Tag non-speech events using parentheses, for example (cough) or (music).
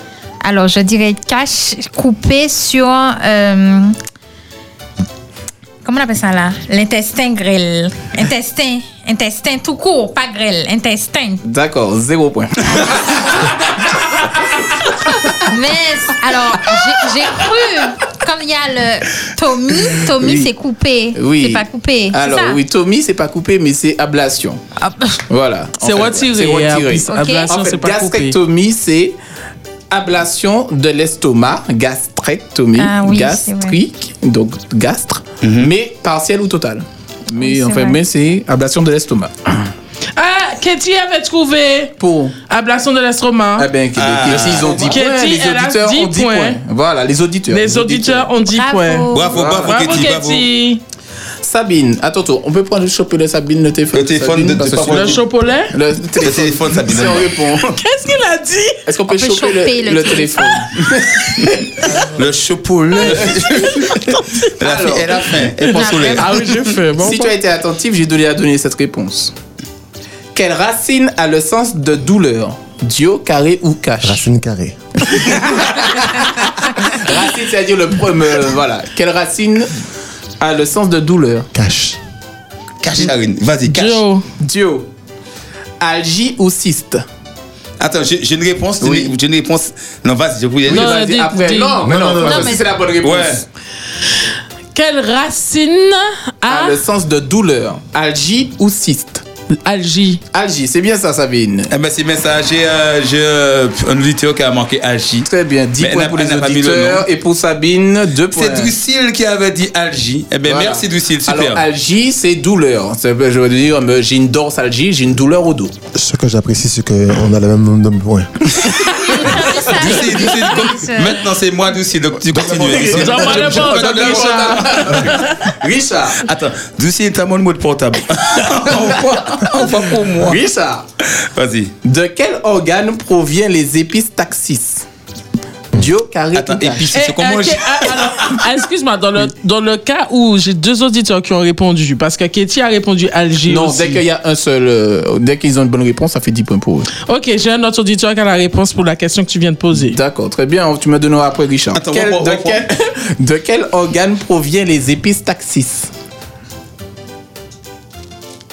Alors, je dirais cache coupé sur. euh, comment on appelle ça là L'intestin grêle. Intestin. Intestin tout court, pas grêle. Intestin. D'accord, zéro point. Ah, Mais alors, j'ai- j'ai cru, comme il y a le Tommy, Tommy Oui. c'est coupé. Oui. C'est pas coupé. c'est Alors, ça? oui, Tommy, c'est pas coupé, mais c'est ablation. Voilà. Ah, C'est En fait, retiré, C'est hein, retiré. puis ablation, En fait, c'est pas coupé. Gastrectomie, c'est ablation de l'estomac. Gastrectomie. Ah oui, c'est vrai. gastrique, donc gastre, Mhm. mais partielle ou totale. Mais c'est enfin, vrai. mais c'est ablation de l'estomac. Ah, Katie avait trouvé. Pour. Ablation de l'estomac. Eh bien, Ah. Ah. ils ont 10 Katie, points, les Hein? elle a auditeurs ont 10 points. Voilà, les auditeurs. Les auditeurs ont 10 points. Voilà. Sabine, attends, attends, on peut prendre le choper de Sabine, le téléphone. Le téléphone Sabine, de- parce de- que- Le chocolat Le téléphone, Sabine. Si on répond. (laughs) Qu'est-ce qu'il a dit Ah, Est-ce qu'on peut, choper, le, le téléphone Le chopoule. (laughs) elle, a Alors, fait- elle a faim. Elle pense au lait. Ah oui, j'ai fait. si tu as été attentif, j'ai donné à donner cette réponse. Quelle racine a le sens de douleur Dio, carré ou cache Racine (laughs) carrée. Racine, c'est-à-dire le premier. euh, voilà. Quelle racine a le sens de douleur Cache. Cache, Karine. Vas-y, cache. Dio. Dio. Algie ou cyste Attends, j'ai j'ai une réponse. j'ai une- J'ai une réponse. Non, vas-y, je voulais. Non, vas-y, dis- dis. Non, mais non, parce que c'est la bonne réponse. Ouais. Quelle racine A a. Ah, le sens de douleur Algie ou cyste Algie. Algie, c'est bien ça, Sabine. Eh ben, c'est messager, euh, j'ai euh, un auditeur qui a marqué Algie. Très bien, 10 points pour les auditeurs et pour Sabine, 2 points. C'est Drucille qui avait dit Algie. Eh ben, Voilà. merci Drucille, super. Alors, algie, c'est douleur. Ça veut- Je veux dire, me- j'ai une dorsalgie, j'ai une douleur au dos. Ce que j'apprécie, c'est qu'on a le même nombre de points. Drucille, Drucille, comme- maintenant c'est moi Drucille, donc tu continues. Drucille. Donne-moi le Je- je- mot, je- donne-moi Richard. Attends, Drucille, t'as mon mot de portable. (laughs) (laughs) on, va, on va pour moi. Richard. Vas-y. De quel organe provient les épices taxis Dio, carré, Attends, et puis Eh, euh, que- ah, alors, ah, (laughs) Excuse-moi, dans le, dans le cas où j'ai deux auditeurs qui ont répondu, parce que Katie a répondu Alger. Non, aussi. dès qu'il y a un seul. euh, dès qu'ils ont une bonne réponse, ça fait 10 points pour eux. Ok, j'ai un autre auditeur qui a la réponse pour la question que tu viens de poser. D'accord, très bien. Tu me donneras après, Richard. on Quel- va- on de, va- quel, de quel organe provient les épices taxis